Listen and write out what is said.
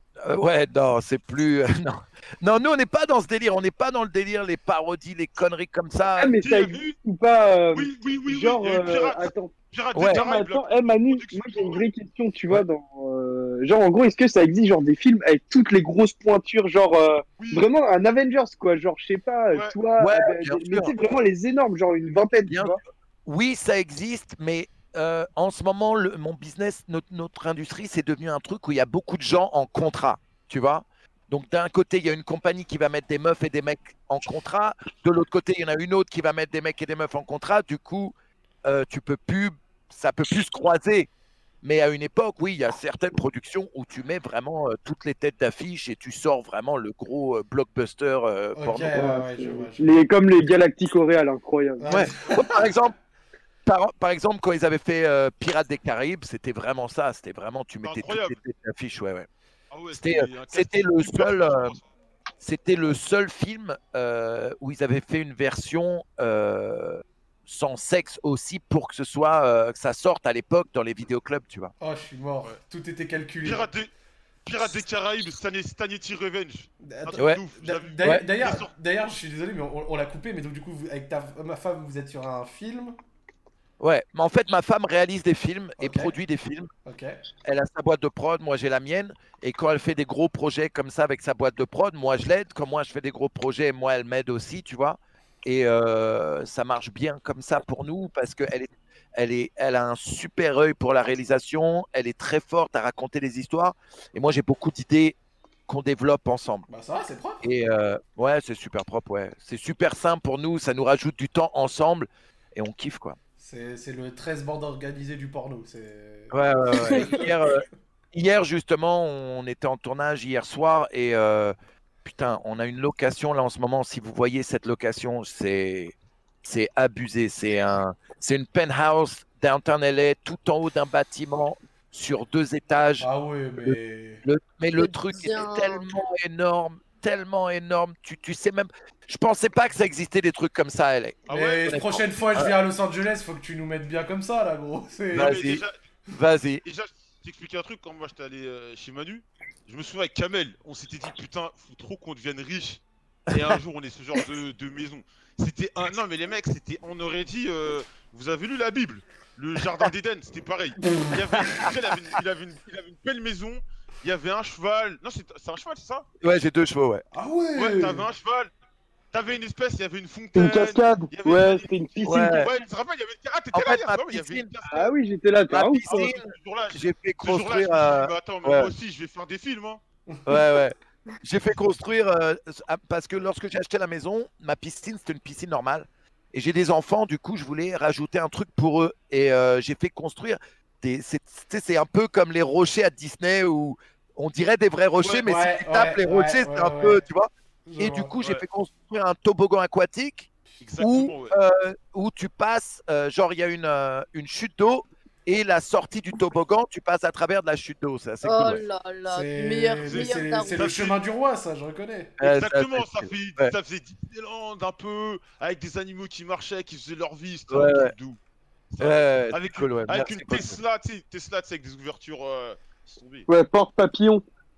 euh, ouais, non, c'est plus. non. non, nous, on n'est pas dans ce délire. On n'est pas dans le délire, les parodies, les conneries comme ça. Ah, mais ça existe vu ou pas euh, Oui, oui, oui, Genre, oui. Euh, Pirate, attends, Pirate Ouais. attends, là. eh, Manu, moi j'ai une vraie question, tu vois, dans, euh, genre en gros, est-ce que ça existe genre des films avec toutes les grosses pointures, genre euh, Oui. vraiment un Avengers quoi, genre je sais pas, Ouais. toi, Ouais, euh, mais sais vraiment les énormes, genre une vingtaine, Bien tu vois. Oui, ça existe, mais euh, en ce moment, le- mon business, notre, notre industrie, c'est devenu un truc où il y a beaucoup de gens en contrat, tu vois. Donc d'un côté, il y a une compagnie qui va mettre des meufs et des mecs en contrat. De l'autre côté, il y en a une autre qui va mettre des mecs et des meufs en contrat. Du coup, euh, tu peux plus, ça peut plus se croiser. Mais à une époque, oui, il y a certaines productions où tu mets vraiment euh, toutes les têtes d'affiche et tu sors vraiment le gros euh, blockbuster euh, Ok, porno. ouais, Ouais, ouais, je c'est- vois. je- Les, comme les Galactiques Auréales, incroyable. Ouais. Par exemple, par, par exemple, quand ils avaient fait euh, Pirates des Caraïbes, c'était vraiment ça. C'était vraiment, tu mettais toutes les têtes d'affiche. Ouais, ouais. Ah ouais, C'était, le seul, euh. C'était le seul film euh, où ils avaient fait une version euh, sans sexe aussi pour que ce soit euh, que ça sorte à l'époque dans les vidéoclubs, tu vois. Oh, je suis mort. Ouais. Tout était calculé. Pirates des... Pirates des Caraïbes, Stanity Revenge. Ouais. D'ailleurs, je suis désolé, mais on, on l'a coupé. Mais donc, du coup, vous- avec ta, ma femme, vous êtes sur un film. Ouais, mais en fait, ma femme réalise des films et produit des films. Ok. Elle a sa boîte de prod, moi j'ai la mienne. Et quand elle fait des gros projets comme ça avec sa boîte de prod, moi je l'aide. Comme moi je fais des gros projets, moi elle m'aide aussi, tu vois. Et euh, ça marche bien comme ça pour nous parce qu'elle est, elle est, elle a un super œil pour la réalisation. Elle est très forte à raconter des histoires. Et moi j'ai beaucoup d'idées qu'on développe ensemble. Bah, ça va, c'est propre. Et euh, ouais, c'est super propre, ouais. C'est super simple pour nous. Ça nous rajoute du temps ensemble et on kiffe quoi. C'est le 13 bandes organisé du porno. C'est. Ouais, ouais, ouais. hier, euh, hier, justement, on était en tournage hier soir et putain, on a une location là en ce moment. Si vous voyez cette location, c'est c'est abusé. C'est un, c'est une penthouse downtown LA, tout en haut d'un bâtiment sur deux étages. Ah ouais, mais. Le- mais le C'est truc bien. était tellement énorme. tellement énorme. Tu, tu sais même. Je pensais pas que ça existait des trucs comme ça à LA. Ah ouais la prochaine fois, je viens à Los Angeles, faut que tu nous mettes bien comme ça, là, gros. Vas-y. déjà, Vas-y. Déjà, je t'explique un truc, quand moi j'étais allé euh, chez Manu, je me souviens avec Kamel, on s'était dit putain, faut trop qu'on devienne riche. Et un jour on est ce genre de, de maison. C'était un. Non mais les mecs, c'était. On aurait dit. euh, Vous avez lu la Bible? Le jardin d'Éden, c'était pareil. Il, avait... il, avait une... il avait une- il avait une belle maison, il y avait un cheval. Non, c'est c'est un cheval, c'est ça? Ouais, j'ai deux chevaux, ouais. Ah ouais Ouais, t'avais un cheval. T'avais une espèce, il y avait une fontaine. Une cascade Ouais, une- c'était une piscine. Ouais. Ouais, tu te rappelles, il y avait une. Ah, t'étais En là, fait, ma il y avait une piscine- cascade. Ah oui, j'étais là, t'es toi. Ce jour-là, J'ai fait construire. dit, euh, mais attends, mais ouais. moi aussi, je vais faire des films, hein. Ouais, ouais. J'ai fait construire euh, ah, parce que lorsque j'ai acheté la maison, ma piscine c'était une piscine normale et j'ai des enfants, du coup je voulais rajouter un truc pour eux et euh, j'ai fait construire des. C'est tu sais, c'est un peu comme les rochers à Disney où on dirait des vrais rochers, Ouais, mais ouais, si tu tapes ouais, les rochers, ouais, c'est ouais, un ouais. peu, tu vois. Et du coup, j'ai ouais. fait construire un toboggan aquatique Exactement, où, ouais. euh, où tu passes, euh, genre il y a une, euh, une chute d'eau et la sortie du toboggan, tu passes à travers de la chute d'eau. C'est assez Oh cool. ouais. là là, C'est meilleur, c'est- meilleur le chemin du roi, ça, je reconnais. Exactement, ça, ça, fait, ouais. ça faisait Disneyland un peu, avec des animaux qui marchaient, qui faisaient leur vie, c'était Ouais, un doux. Avec cool, ouais. avec Merci une. Tesla, tu sais, Tesla, avec des ouvertures. Euh... Ouais, porte papillon.